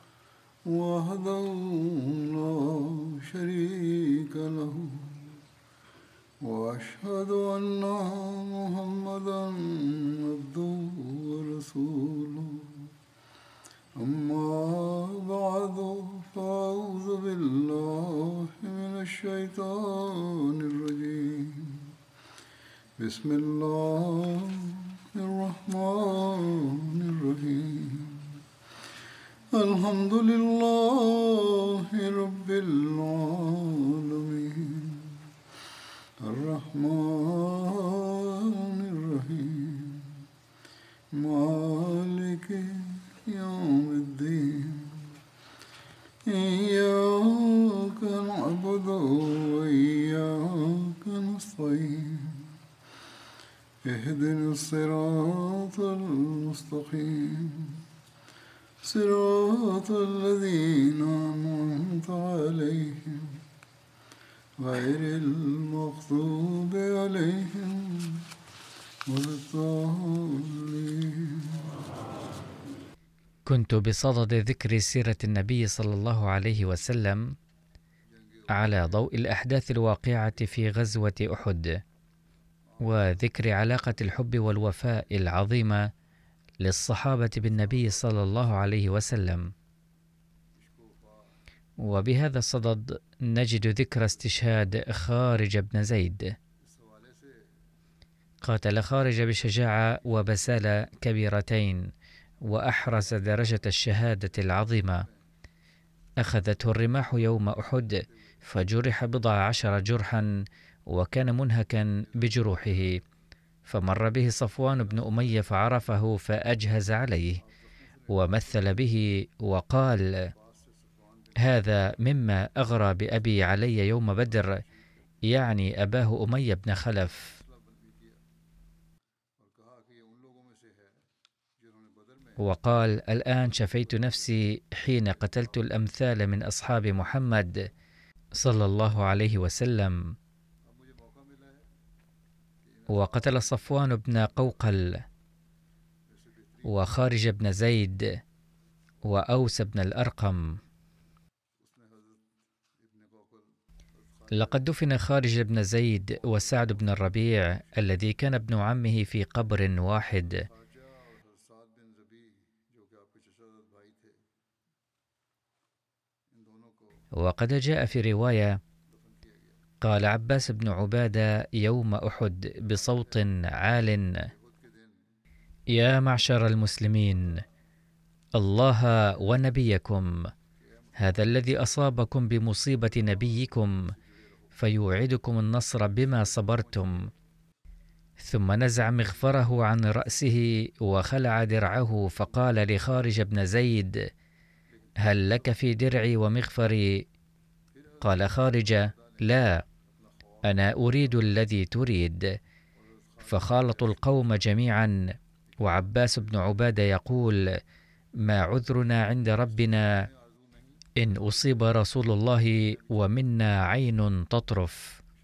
وحده لا شريك له وأشهد أن محمدا عبده ورسوله. أما بعد فأعوذ بالله من الشيطان الرجيم. بسم الله الرحمن الرحيم. الحمد لله رب العالمين. الرحمن الرحيم. مالك يوم الدين. إياك نعبد وإياك نستعين. اهدنا الصراط المستقيم. صراط الذين أنعمت عليهم. غير المغضوب عليهم ولا الضالين. كنت بصدد ذكر سيرة النبي صلى الله عليه وسلم على ضوء الأحداث الواقعة في غزوة أحد. وذكر علاقة الحب والوفاء العظيمة للصحابة بالنبي صلى الله عليه وسلم. وبهذا الصدد نجد ذكر استشهاد خارج بن زيد. قاتل خارج بشجاعة وبسالة كبيرتين وأحرز درجة الشهادة العظيمة. أخذته الرماح يوم أحد فجرح بضع عشر جرحا وكان منهكا بجروحه فمر به صفوان بن أمية فعرفه فأجهز عليه ومثل به وقال هذا مما أغرى بأبي علي يوم بدر يعني أباه أمية بن خلف. وقال الآن شفيت نفسي حين قتلت الأمثال من أصحاب محمد صلى الله عليه وسلم. وقتل صفوان بن قوقل وخارج بن زيد وأوس بن الأرقم. لقد دفن خارج بن زيد وسعد بن الربيع الذي كان ابن عمه في قبر واحد. وقد جاء في رواية قال عباس بن عبادة يوم أحد بصوت عال. يا معشر المسلمين الله ونبيكم هذا الذي أصابكم بمصيبة نبيكم فيوعدكم النصر بما صبرتم. ثم نزع مغفره عن رأسه وخلع درعه فقال لخارج بن زيد هل لك في درعي ومغفري؟ قال خارج لا. أنا أريد الذي تريد. فخالطوا القوم جميعا وعباس بن عبادة يقول ما عذرنا عند ربنا إن أصيب رسول الله ومنا عين تطرف.